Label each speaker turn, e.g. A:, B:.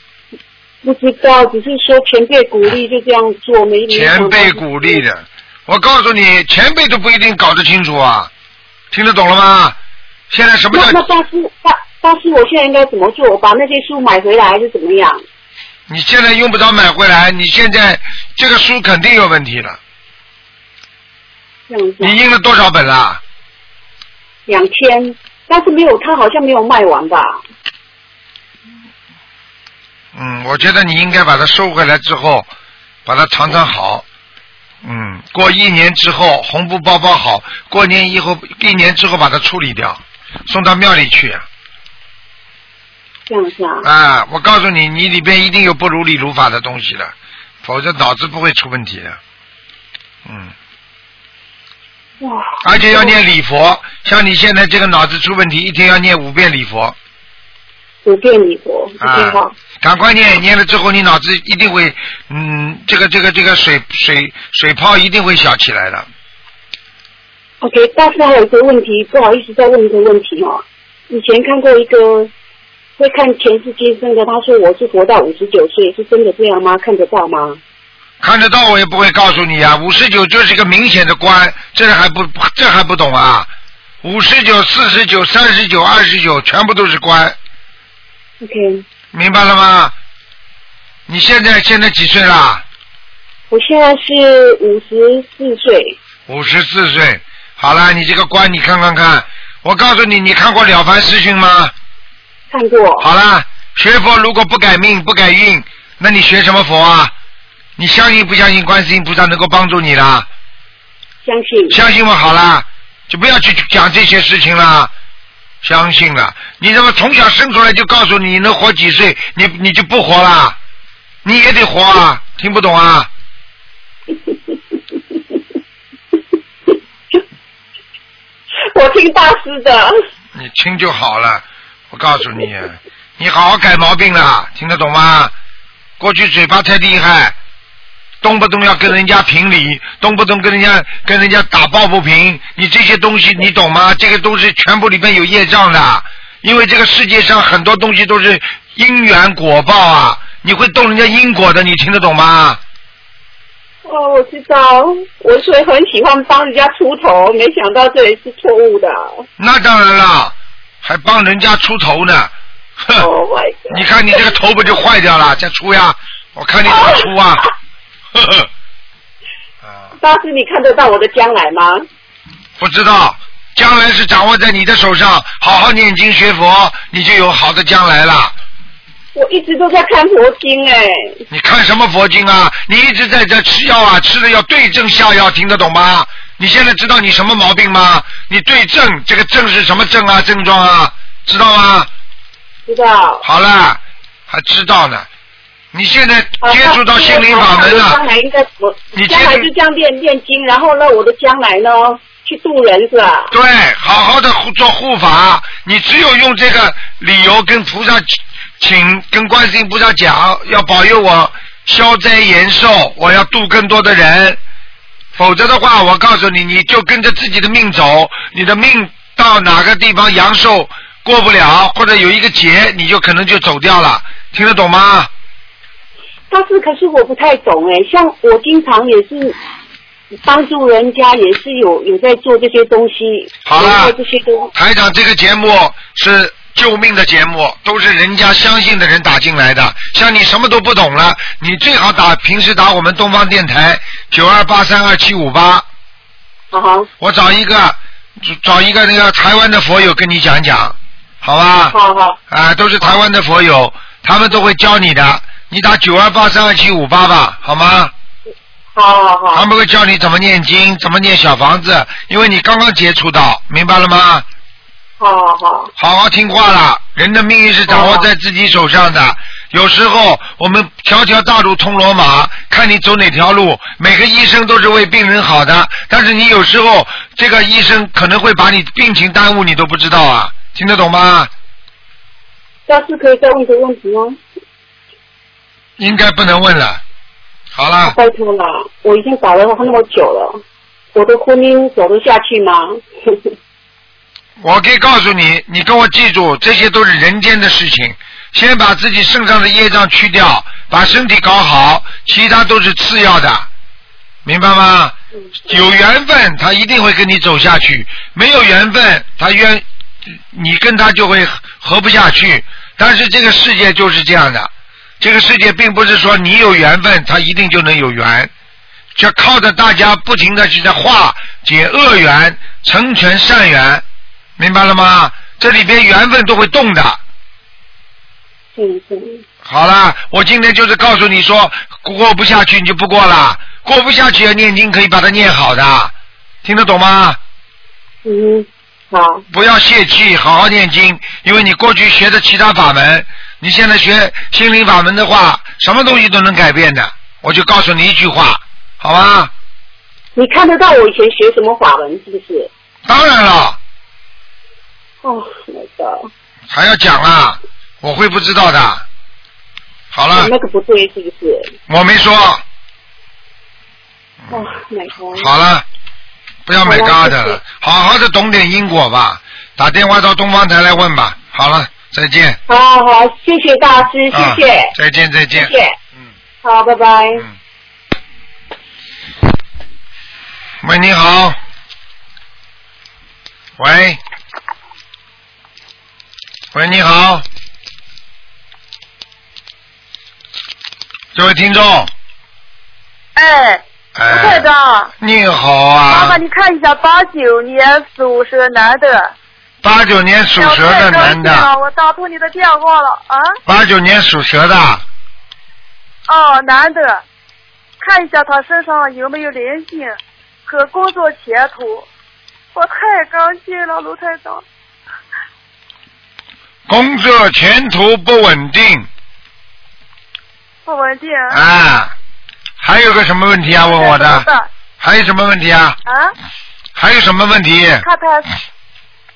A: 不知道，只是说前辈鼓励就这样做，没没什么
B: 前辈鼓励的，我告诉你，前辈都不一定搞得清楚啊，听得懂了吗？现在什么
A: 那
B: 叫
A: 那大师大大师，我现在应该怎么做？我把那些书买回来还是怎么样？
B: 你现在用不着买回来，你现在这个书肯定有问题了。
A: 这样子啊
B: 你印了多少本啦？
A: 两千，但是没有，他好像没有卖完吧？
B: 嗯，我觉得你应该把它收回来之后，把它藏藏好。嗯，过一年之后红布包包好，过年以后一年之后把它处理掉，送到庙里去。
A: 这样子啊？
B: 啊，我告诉你，你里边一定有不如理如法的东西的，否则脑子不会出问题的。嗯，
A: 哇！
B: 而且要念礼佛，像你现在这个脑子出问题，一天要念五遍礼佛
A: 五遍礼佛，五遍
B: 啊
A: 哈。，
B: 赶快念，念了之后你脑子一定会，嗯，这个这个这个水水水泡一定会小起来的。
A: OK，但是还有一个问题，不好意思再问一个问题哦。以前看过一个会看前世今生的，他说我是活到五十九岁，是真的这样吗？看得到吗？
B: 看得到我也不会告诉你啊，五十九就是个明显的关，这还不这还不懂啊？五十九、四十九、三十九、二十九，全部都是关。
A: OK，
B: 明白了吗？你现在现在几岁啦？
A: 我现在是五十四岁，
B: 五十四岁。好了，你这个关你看看看，我告诉你，你看过《了凡四训》吗？
A: 看过。
B: 好了，学佛如果不改命不改运，那你学什么佛啊？你相信不相信观世音菩萨能够帮助你啦？
A: 相信。
B: 相信我好啦，就不要去讲这些事情啦。相信了，你怎么从小生出来就告诉你你能活几岁，你你就不活啦？你也得活啊，听不懂啊？
A: 我听大师的。
B: 你听就好了，我告诉你，你好好改毛病了，听得懂吗？过去嘴巴太厉害，动不动要跟人家评理，动不动跟人家跟人家打抱不平，你这些东西你懂吗？这个都是全部里面有业障的，因为这个世界上很多东西都是因缘果报啊，你会动人家因果的，你听得懂吗？
A: 哦，我知道，我所以很喜欢帮人家出头，没想到这里是错误的。
B: 那当然了，还帮人家出头呢，哼。
A: Oh my god！
B: 你看你这个头不就坏掉了？再出呀！我看你怎么出啊！呵呵，啊，
A: 大师，你看得到我的将来吗？
B: 不知道，将来是掌握在你的手上，好好念经学佛，你就有好的将来了。
A: 我一直都在看佛经哎、
B: 你看什么佛经啊？你一直在这吃药啊，吃的要对症下药，听得懂吗？你现在知道你什么毛病吗？你对症，这个症是什么症啊？症状啊？知道吗？
A: 知道。
B: 好了，还知道呢。你现在
A: 啊
B: 接触到心灵法门
A: 那
B: 了
A: 我将。来应该怎么？
B: 你接
A: 将
B: 触
A: 来就这样练练经，然后呢，我的将来呢，去渡人是吧？
B: 对，好好的做护法，你只有用这个理由跟菩萨请，跟观世音菩萨讲，要保佑我消灾延寿，我要度更多的人。否则的话，我告诉你，你就跟着自己的命走，你的命到哪个地方阳寿过不了，或者有一个劫，你就可能就走掉了。听得懂吗？
A: 但是可是我不太懂哎、像我经常也是帮助人家，也是有有在做这些东西，
B: 好
A: 有
B: 了
A: 做这些东
B: 台长，这个节目是救命的节目，都是人家相信的人打进来的。像你什么都不懂了，你最好打平时打我们东方电台九二八三二七五八，
A: 啊哈，
B: 我找一个找一个那个台湾的佛友跟你讲讲，好吧？
A: 好好
B: 啊，都是台湾的佛友，他们都会教你的。你打九二八三二七五八吧，好吗？
A: 好好
B: 他
A: 好，
B: 们会教你怎么念经，怎么念小房子，因为你刚刚接触到，明白了吗？
A: 好好
B: 好好听话啦，人的命运是掌握在自己手上的。有时候我们条条大路通罗马，看你走哪条路。每个医生都是为病人好的，但是你有时候这个医生可能会把你病情耽误，你都不知道啊，听得懂吗？
A: 但是可以再问个问题吗？
B: 应该不能问了。好了，
A: 拜托了，我已经打了那么久了，我的婚姻走得下去吗？
B: 我可以告诉你，你跟我记住，这些都是人间的事情。先把自己身上的业障去掉，把身体搞好，其他都是次要的，明白吗？有缘分，他一定会跟你走下去；没有缘分，他冤你跟他就会合不下去。但是这个世界就是这样的，这个世界并不是说你有缘分，他一定就能有缘，就靠着大家不停的去在化解恶缘，成全善缘，明白了吗？这里边缘分都会动的。
A: 嗯嗯，
B: 好啦，我今天就是告诉你说，过不下去你就不过啦，过不下去念经可以把它念好的，听得懂吗？
A: 嗯，好，
B: 不要泄气，好好念经，因为你过去学的其他法门，你现在学心灵法门的话，什么东西都能改变的。我就告诉你一句话，好吧？
A: 你看得到我以前学什么法文是不是？
B: 当然了，
A: 哦，那个，
B: 还要讲啦，我会不知道的。好了，
A: 那个不对是不是？
B: 我没说，
A: 哦，那个，
B: 好了，不要买嘎的
A: 好
B: 了
A: 了，
B: 好好的懂点因果吧。打电话到东方台来问吧。好了，再见。
A: 好好，谢谢大师，谢谢，
B: 啊、再见，再见。
A: 谢谢，
B: 嗯
A: 好，拜拜。
B: 嗯。喂，你好。喂。喂，你好。这位听众，
C: 哎，吴
B: 哎
C: 台，长，
B: 你好
C: 麻
B: 啊
C: 烦，你看一下八九年属蛇男的，
B: 八九年属蛇的男
C: 哎我太高兴
B: 的，
C: 了我打通你的电话了啊，
B: 八九年属蛇的，
C: 哦，男的，看一下他身上有没有灵性和工作前途，我太高兴了，卢台长，
B: 工作前途不稳定
C: 不稳定，
B: 啊，还有个什么问题
C: 嗯
B: 啊？问我
C: 该
B: 的
C: 怎么，办
B: 还有什么问题啊？
C: 啊，
B: 还有什么问题？
C: 看他，